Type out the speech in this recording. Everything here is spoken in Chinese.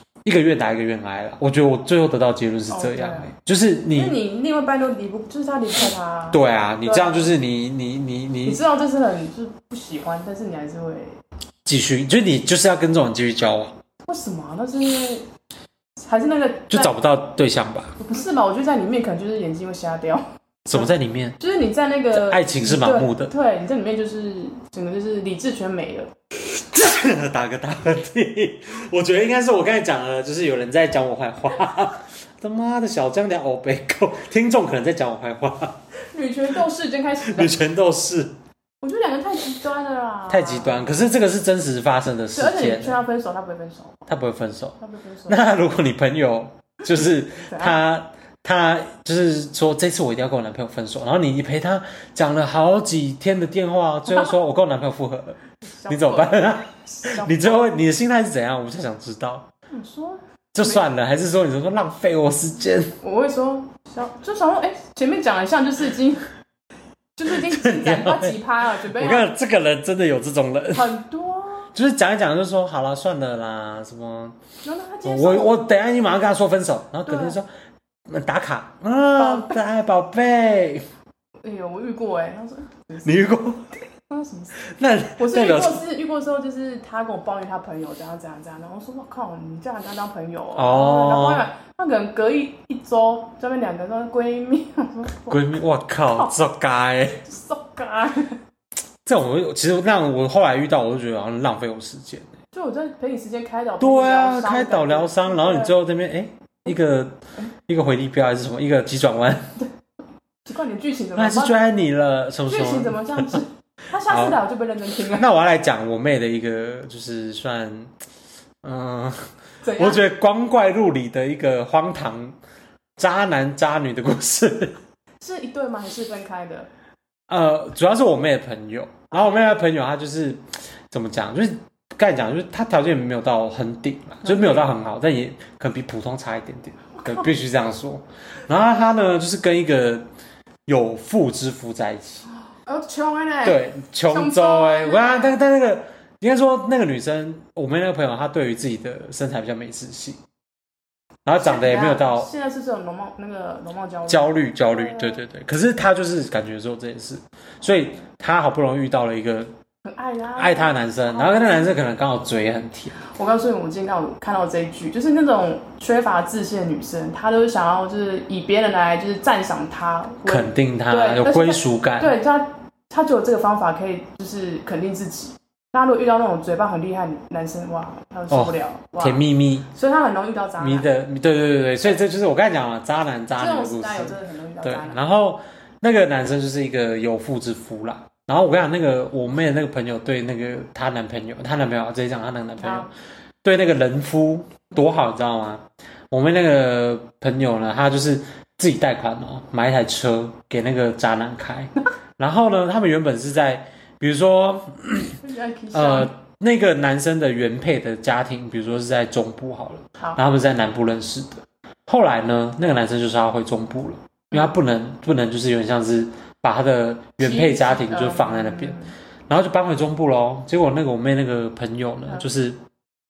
一个愿打一个愿挨了。我觉得我最后得到结论是这样、欸，哦就是因你为你另外一半都离不，就是他离不开他、啊。对啊，你对啊这样就是你你你你你知道这是很就是不喜欢，但是你还是会继续，就是你就是要跟这种人继续交往，为什么啊、那是因为还是那个就在找不到对象吧？不是嘛？我觉得在里面可能就是眼睛会瞎掉，怎么在里面？就是你在那个爱情是盲目的，对对你在里面就是整个就是理智全没了。 打个大喷嚏。我觉得应该是我刚才讲的，就是有人在讲我坏话。 他妈的小将俩欧北狗，听众可能在讲我坏 话，女权斗士已经开始了女，权斗士我觉得两个太极端了啦， 太极。端。可是这个是真实发生的事对，而且件你劝，他分手，他不会分手，他不会分手。 他不会分手。那如果你朋友就是怎样他他就是说这次我一定要跟我男朋友分手，然后你你陪他讲了好几天的电 话，最后说我跟我男朋友复合了，你怎么办？小你最后你的心态是怎样？我就想知道。你说，就算了，还是说你说浪费我时间？我会说小，就想说，哎、前面讲了像就是已经， 就是已经进展到几趴了，准备 我要看这个人真的有这种人，很多啊。 就是讲一讲就说好了算了啦，什么然后他今天我我等一下你马上跟他说分手，然后隔天对说嗯打卡啊，大宝贝，哎呦，我遇过哎、他说 你遇过？他什么事？那我是代遇表过是遇过之后，就是他跟我抱怨他朋友怎样怎样怎样，然后我说我靠，你这样跟他当朋友哦、哦然后抱怨，他可能隔一一周，专门两个都是闺蜜，我说我闺蜜，我靠，这该受该。这种我其实让我后来遇到，我就觉得好像浪费我时间。就我在陪你时间开导，对啊，陪你疗伤开导哦疗伤，然后你对最后这边哎一个一个回力镖还是什么，一个急转弯，奇怪，你的剧情怎那么还是追爱你了，什么什剧情么怎。么这样子？ 他下次来我就不会认真听了。那我要来讲我妹的一个，就是算，嗯、怎我样？觉得光怪陆离的一个荒唐渣男渣女的故事。 是一对吗？还是分开的？呃，主要是我妹的朋友，然后我妹的朋友她就是怎么讲，就是刚才讲，就是她条件没有到很顶嘛，就是没有到很好，但也可能比普通差一点点，对，必须这样说。然后她呢，就是跟一个有妇之夫在一起，哦，穷哎、欸！，对，琼琼州州哎、欸，我啊刚但但那个应该说那个女生，我们那个朋友，她对于自己的身材比较没自信，然后长得也没有到啊现在是这种容貌那个容貌焦虑。焦虑焦虑，对对对。可是她就是感觉做这件事，所以她好不容易遇到了一个很爱他、爱她的男生，然后那个男生可能刚好嘴也很甜，我告诉你，我今天刚好看到这一句，就是那种缺乏自信的女生，她都是想要就是以别人来就是赞赏她，为肯定她对有但是归属感，对她，她只有这个方法可以就是肯定自己。大家如果遇到那种嘴巴很厉害的男生，哇，她就受不了，哇，哦甜蜜蜜所以她很容易遇到渣男。迷的，对对对对。所以这就是我刚才讲了渣男渣这女的种故时代事有。真的很容易遇到对渣，男。然后那个男生就是一个有妇之夫啦。然后我跟你讲，那个我妹的那个朋友对那个她男朋友，她男朋友啊直接讲她那个男朋友啊对那个人夫多好，你知道吗？我们那个朋友呢，他就是自己贷款哦，买一台车给那个渣男开。然后呢，他们原本是在，比如说就是啊爱起笑呃，那个男生的原配的家庭，比如说是在中部好了，好然后他们是在南部认识的。后来呢，那个男生就说他回中部了，因为他不能不能就是有点像是把他的原配家庭就放在那边，嗯然后就搬回中部喽。结果那个我妹那个朋友呢，嗯就是